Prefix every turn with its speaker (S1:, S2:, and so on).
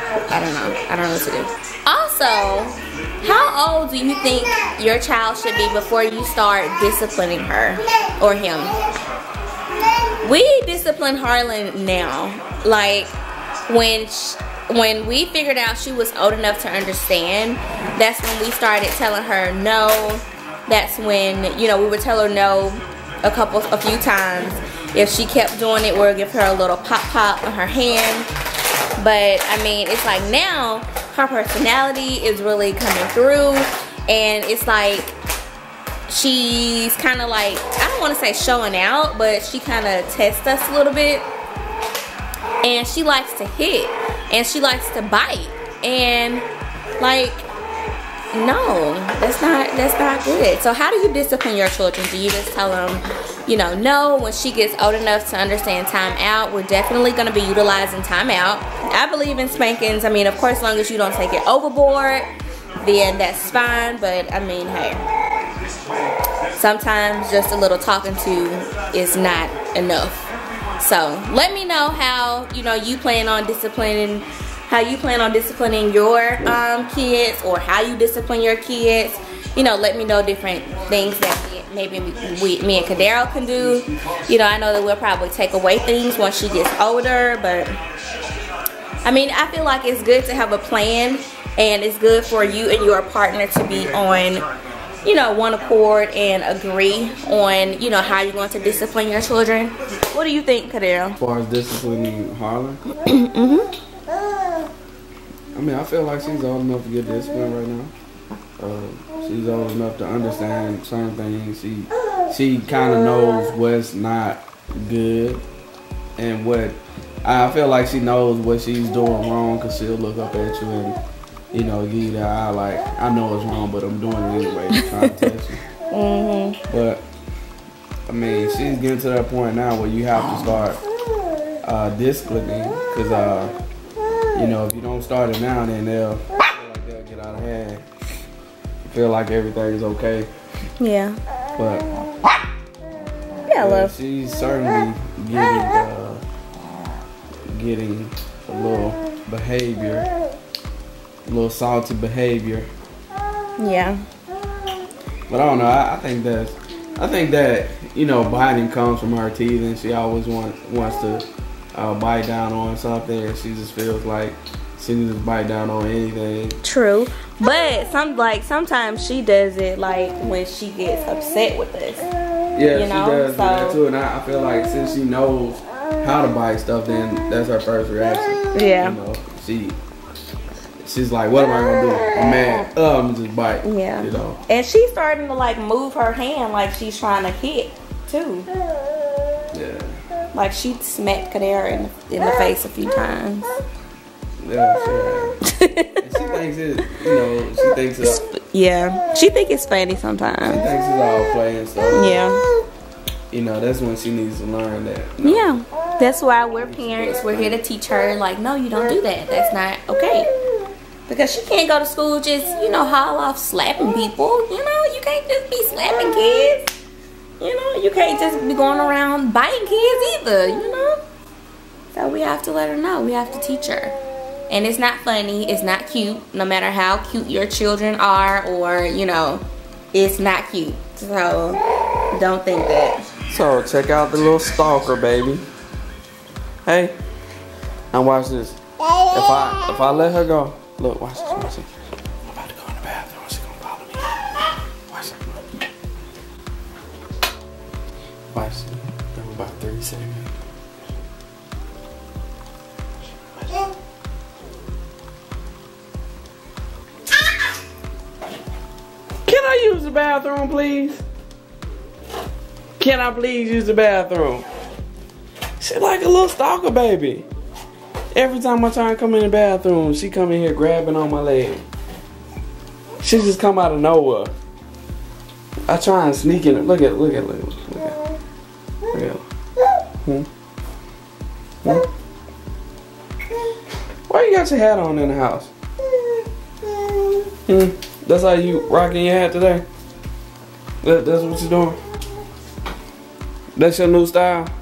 S1: I don't know. I don't know what to do. Also, how old do you think your child should be before you start disciplining her or him? We discipline Harlan now. Like, when when we figured out she was old enough to understand, that's when we started telling her no. That's when, you know, we would tell her no a couple, a few times. If she kept doing it, we'll give her a little pop pop on her hand. But, I mean, it's like now her personality is really coming through. And it's like she's kind of like, I don't want to say showing out, but she kind of tests us a little bit. And she likes to hit and she likes to bite and like no that's not that's not good so how do you discipline your children do you just tell them you know no when she gets old enough to understand time out we're definitely going to be utilizing time out I believe in spankings. I mean, of course, as long as you don't take it overboard, then that's fine. But I mean, hey, sometimes just a little talking to is not enough. So let me know how you know you plan on disciplining, how you plan on disciplining your um, kids, or how you discipline your kids. You know, let me know different things that maybe we, me and Kadero can do. You know, I know that we'll probably take away things once she gets older, but I mean, I feel like it's good to have a plan and it's good for you and your partner to be on, you know, one accord and agree on, you know, how you're going to discipline your children. What do you think, Kadero?
S2: As far as disciplining Harlan? mm-hmm. I mean, I feel like she's old enough to get disciplined right now. Uh, she's old enough to understand certain things. She she kind of knows what's not good and what I feel like she knows what she's doing wrong because she'll look up at you and you know give you the eye like I know it's wrong but I'm doing it anyway trying to test you. Mm-hmm. But I mean she's getting to that point now where you have to start uh, disciplining because uh, you know if you don't start it now then they'll feel like they'll get out of hand feel like everything's okay.
S1: Yeah.
S2: But
S1: yeah, love.
S2: She's certainly getting uh, getting a little behavior, a little salty behavior.
S1: Yeah.
S2: But I don't know. I, I think that I think that you know biting comes from her teeth, and she always want wants to uh, bite down on something, and she just feels like she needs to bite down on anything.
S1: True. But some like sometimes she does it like when she gets upset with us.
S2: Yeah, you know? she does so, that too. And I, I, feel like since she knows how to bite stuff, then that's her first reaction.
S1: Yeah.
S2: You know, she she's like, what am I gonna do? I'm mad. Uh, I'm just bite.
S1: Yeah.
S2: You know.
S1: And she's starting to like move her hand like she's trying to hit too.
S2: Yeah.
S1: Like she smacked Kadera in the, in the face a few times.
S2: Yeah, she, she thinks it, you know, she thinks it.
S1: Yeah, she think it's funny sometimes. She
S2: thinks it's all playing stuff.
S1: Yeah.
S2: You know, that's when she needs to learn that.
S1: Yeah, that's why we're parents. We're here to teach her, like, no, you don't do that. That's not okay. Because she can't go to school just, you know, haul off slapping people. You know, you can't just be slapping kids. You know, you can't just be going around biting kids either, you know? So we have to let her know. We have to teach her and it's not funny it's not cute no matter how cute your children are or you know it's not cute so don't think that
S2: so check out the little stalker baby hey now watch this if i if i let her go look watch this watch this i'm about to go in the bathroom she's gonna follow me watch this watch this about 30 seconds Can I use the bathroom, please? Can I please use the bathroom? She like a little stalker baby. Every time I try to come in the bathroom, she come in here grabbing on my leg. She just come out of nowhere. I try and sneak in. Look at, look at, look at, look at. Look at. Hmm? Hmm? Why you got your hat on in the house? Hmm? That's how you rocking your hat today? That, that's what you doing? That's your new style?